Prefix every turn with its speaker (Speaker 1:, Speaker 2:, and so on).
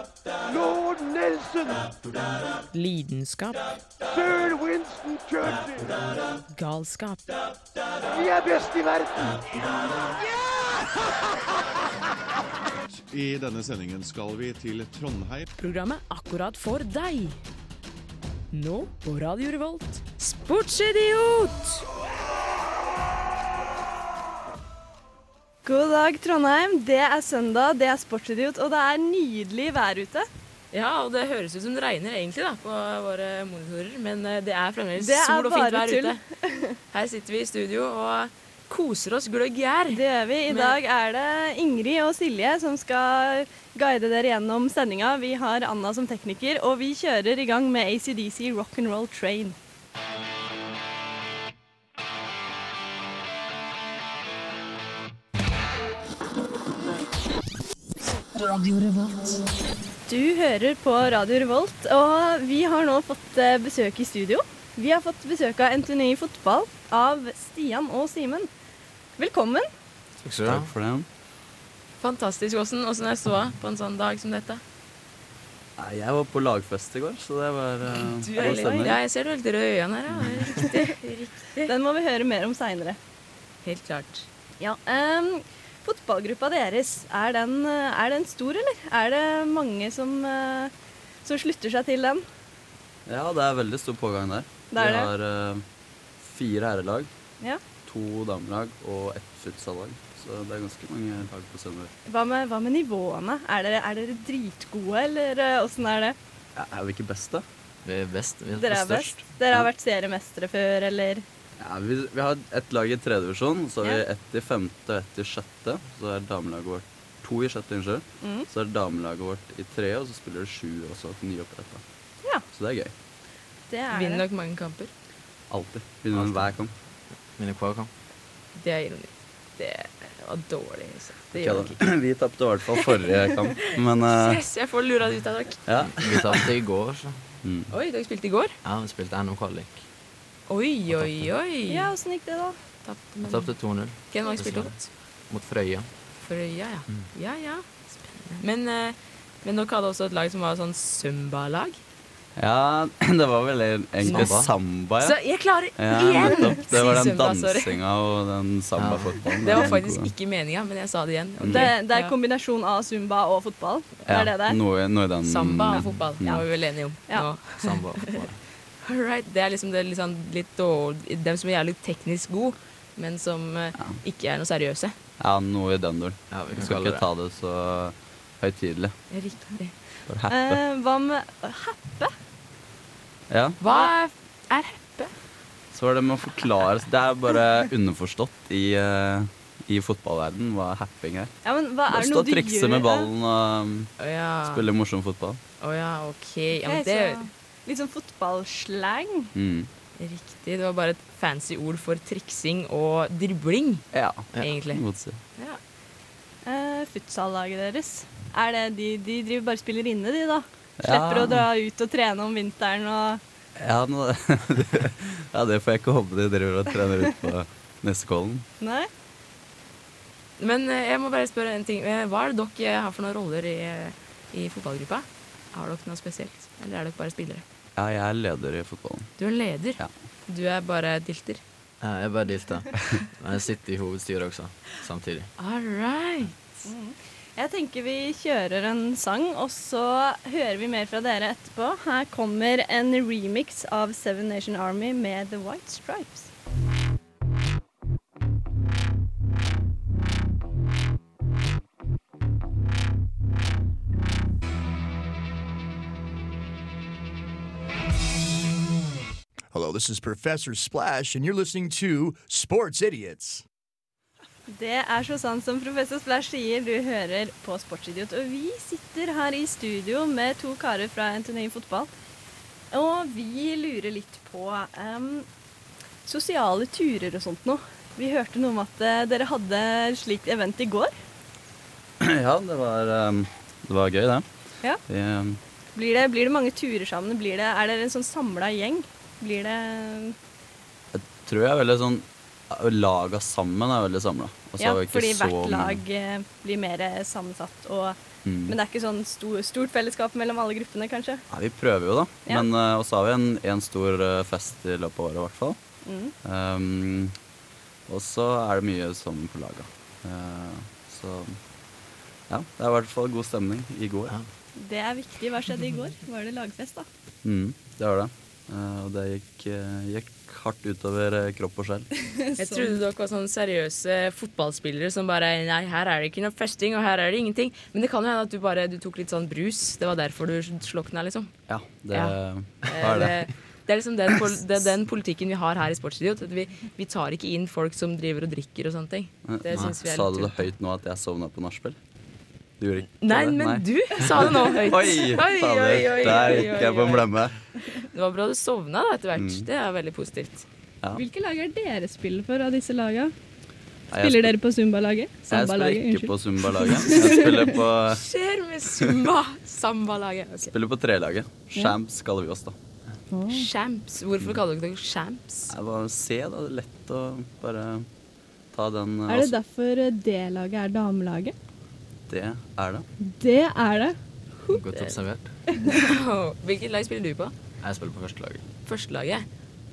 Speaker 1: Lord Nelson,
Speaker 2: Lidenskap.
Speaker 1: sir Winston Churchill.
Speaker 2: Galskap.
Speaker 1: Vi er best i verden.
Speaker 3: I denne sendingen skal vi til Trondheim.
Speaker 2: Programmet akkurat for deg. Nå på Radio Revolt. Sportsidiot!
Speaker 4: God dag, Trondheim. Det er søndag, det er sportsidiot, og det er nydelig vær ute.
Speaker 2: Ja, og det høres ut som det regner egentlig da, på våre monitorer, men eh, det er fremdeles
Speaker 4: Det er
Speaker 2: sol og fint vær
Speaker 4: tull.
Speaker 2: ute. Her sitter vi i studio og koser oss gløgg gjær.
Speaker 4: Det gjør vi. I dag er det Ingrid og Silje som skal guide dere gjennom sendinga. Vi har Anna som tekniker, og vi kjører i gang med ACDC Rock'n'Roll Train. Du hører på Radio Revolt, og vi har nå fått eh, besøk i studio. Vi har fått besøk av NTNU i fotball av Stian og Simen. Velkommen.
Speaker 5: Takk skal du ha for det.
Speaker 2: Fantastisk. Åssen jeg er ståa på en sånn dag som dette?
Speaker 5: Nei, jeg var på lagfest i går, så det var uh,
Speaker 2: Du er litt, ja, jeg ser du er litt rød i øynene her. Ja. Riktig. riktig.
Speaker 4: Den må vi høre mer om seinere.
Speaker 2: Helt klart.
Speaker 4: Ja, ehm, fotballgruppa deres, er den, er den stor, eller? Er det mange som, eh, som slutter seg til den?
Speaker 5: Ja, det er veldig stor pågang der.
Speaker 4: Det er
Speaker 5: Vi har eh, fire herrelag,
Speaker 4: Ja.
Speaker 5: to damelag og ett futsallag. Så det er ganske mange lag på Sønderøy.
Speaker 4: Hva med, hva med nivåene? Er dere, er dere dritgode, eller eh, åssen er det?
Speaker 5: Ja, er vi ikke best, da?
Speaker 6: Vi er best. Vi er,
Speaker 4: Dere er
Speaker 6: størst.
Speaker 4: best? Dere har vært seriemestere før, eller?
Speaker 5: Ja, vi, vi har ett lag i tredje divisjon, så har vi ett i femte og ett i sjette. Så er damelaget vårt to i sjette, unnskyld.
Speaker 4: Mm.
Speaker 5: Så er damelaget vårt i tre, og så spiller det sju også, nyoppretta.
Speaker 4: Ja.
Speaker 5: Så det er gøy.
Speaker 4: Det er
Speaker 2: Vinner
Speaker 4: det.
Speaker 2: dere mange kamper?
Speaker 5: Alltid. Vinner
Speaker 6: Altid.
Speaker 5: hver kamp.
Speaker 6: Vinner hver kamp.
Speaker 2: Det er ironi. Det var dårlig. Så. Det
Speaker 5: Ok,
Speaker 2: gjør ikke.
Speaker 5: Vi tapte i hvert fall forrige kamp, men eh,
Speaker 2: Yes, jeg får lura det ut av dere.
Speaker 5: ja.
Speaker 6: Vi tapte i går, så.
Speaker 5: Mm.
Speaker 2: Oi, dere spilte i går?
Speaker 6: Ja, vi spilte NO-kvalik.
Speaker 2: Oi, oi, oi.
Speaker 4: Ja, åssen gikk det, da?
Speaker 2: Tapte,
Speaker 6: tapte 2-0
Speaker 2: Hvem var det spilte mot?
Speaker 6: mot Frøya.
Speaker 2: Frøya, ja.
Speaker 6: Mm.
Speaker 2: Ja, ja. Spennende. Men, eh, men dere hadde også et lag som var sånn Zumba-lag.
Speaker 5: ja, det var vel egentlig
Speaker 6: Samba.
Speaker 5: samba,
Speaker 2: Så jeg klarer
Speaker 5: ja
Speaker 2: igjen
Speaker 5: nettopp. Det var den dansinga og den samba-fotballen. Ja.
Speaker 2: Det var faktisk ikke meninga, men jeg sa det igjen.
Speaker 5: Mm.
Speaker 4: Det, det er
Speaker 2: Ja.
Speaker 4: kombinasjon av zumba og fotball? Det
Speaker 5: ja,
Speaker 4: er det det er?
Speaker 5: Noe, noe i den
Speaker 2: Samba og fotball. Det
Speaker 5: Ja.
Speaker 2: var vi vel enige om
Speaker 4: Ja.
Speaker 2: nå.
Speaker 6: Samba.
Speaker 2: All right. Det er liksom det sånn, litt dårlig Dem som er jævlig teknisk gode, men som eh,
Speaker 5: Ja.
Speaker 2: ikke er noe seriøse.
Speaker 5: Ja, noe i den duren.
Speaker 6: Ja, vi
Speaker 5: Vi skal ikke
Speaker 6: det.
Speaker 5: ta det så høytidelig.
Speaker 2: Riktig.
Speaker 5: Happe.
Speaker 4: Eh, hva med happe?
Speaker 5: Ja,
Speaker 2: Hva er, happe? heppe?
Speaker 5: så var det med å forklare Det er bare underforstått i, eh, i fotballverden hva happing er.
Speaker 4: Ja, men hva er det noe
Speaker 5: stå
Speaker 4: noe
Speaker 5: og
Speaker 4: du
Speaker 5: trikse med ballen og um,
Speaker 2: Å ja.
Speaker 5: spille morsom fotball.
Speaker 2: Å ja, OK. Ja, men det
Speaker 4: så Litt sånn fotballslang?
Speaker 5: Mm.
Speaker 2: Riktig. Det var bare et fancy ord for triksing og dribling,
Speaker 5: Ja,
Speaker 6: Ja.
Speaker 2: egentlig.
Speaker 5: si.
Speaker 2: Ja.
Speaker 4: Eh, Futsallaget deres, er det de, de driver bare spiller inne, de da?
Speaker 5: Ja.
Speaker 4: Slipper å dra ut og trene om vinteren og
Speaker 5: Ja, nå, ja, det får jeg ikke håpe de driver og trener ut på Nessekollen.
Speaker 4: Nei?
Speaker 2: Men eh, jeg må bare spørre en ting. Eh, Hva er det dere har for noen roller i, i fotballgruppa? Har dere noe spesielt, eller er dere bare spillere?
Speaker 5: Ja, jeg er leder i fotballen.
Speaker 2: Du er leder.
Speaker 5: Ja.
Speaker 2: Du er bare dilter.
Speaker 6: Ja, jeg er bare dilter. Men jeg sitter i hovedstyret også, samtidig.
Speaker 2: All right.
Speaker 4: Jeg tenker vi kjører en sang, og så hører vi mer fra dere etterpå. Her kommer en remix av Seven Nation Army med The White Stripes.
Speaker 7: This is Professor Splash, and you're listening to Sports Idiots.
Speaker 4: Det er så sant som professor Splash sier, du hører på Sportsidiot. Og vi sitter her i studio med to karer fra NTNU fotball. Og vi lurer litt på um, sosiale turer og sånt noe. Vi hørte noe om at eh, dere hadde slikt event i går.
Speaker 5: Ja, det var, um, det var gøy, det.
Speaker 4: Ja.
Speaker 5: Vi, um,
Speaker 4: Blir det, blir det mange turer sammen? Blir det, er dere en sånn samla gjeng? Blir det Jeg
Speaker 5: tror jeg er veldig sånn Laga sammen er veldig samla.
Speaker 4: Ja, fordi hvert lag eh, blir mer sammensatt. Og,
Speaker 5: Mm.
Speaker 4: Men det er ikke sånn stor, stort fellesskap mellom alle gruppene, kanskje?
Speaker 5: Nei, vi prøver jo, da.
Speaker 4: Ja.
Speaker 5: Men uh, også har vi en, en stor eh, fest i løpet av året, i hvert fall.
Speaker 4: Mm.
Speaker 5: Um, og så er det mye sammen på laga. Uh, så ja, det er i hvert fall god stemning i går.
Speaker 6: Ja.
Speaker 4: Det er viktig. Hva skjedde i går? Var det lagfest, da?
Speaker 5: Mm, det var det. Eh, og det gikk, eh, gikk hardt utover eh, kropp og sjel.
Speaker 2: Jeg trodde dere var sånne seriøse fotballspillere som bare Nei, her er det ikke noe festing, og her er det ingenting. Men det kan jo hende at du bare du tok litt sånn brus. Det var derfor du slokna, liksom.
Speaker 5: Ja, det
Speaker 2: Ja.
Speaker 5: var det.
Speaker 2: Det, det er liksom den, det er den politikken vi har her i Sportsidiot. At vi, vi tar ikke inn folk som driver og drikker og sånne ting. Det
Speaker 5: Nei,
Speaker 2: vi er
Speaker 5: Sa du det høyt nå at jeg sovna på nachspiel? Du gjorde ikke
Speaker 2: Nei,
Speaker 5: det?
Speaker 2: men du sa det nå høyt.
Speaker 5: Oi, oi, Der gikk jeg på en blemme.
Speaker 2: Det var bra du sovna da etter hvert.
Speaker 5: Mm.
Speaker 2: Det er veldig positivt.
Speaker 5: Ja.
Speaker 4: Hvilke lag er dere spiller for av disse laga?
Speaker 5: Nei,
Speaker 4: Spiller dere på Zumba-laget?
Speaker 5: Jeg spiller
Speaker 4: Samba-laget,
Speaker 5: ikke på. Zumba-laget. Jeg spiller på,
Speaker 2: Skjer med Zumba Samba-laget. Okay.
Speaker 5: spiller på trelaget. Champs kaller vi oss, da.
Speaker 2: Champs. Hvorfor kaller dere dere champs?
Speaker 5: Jeg bare se, da. Det er lett å bare ta den
Speaker 4: Er det
Speaker 5: altså,
Speaker 4: derfor D-laget er damelaget?
Speaker 5: Det er det.
Speaker 4: Det er det.
Speaker 6: Godt observert.
Speaker 2: Hvilket lag spiller du på?
Speaker 6: Jeg spiller på førstelaget.
Speaker 2: Førstelaget.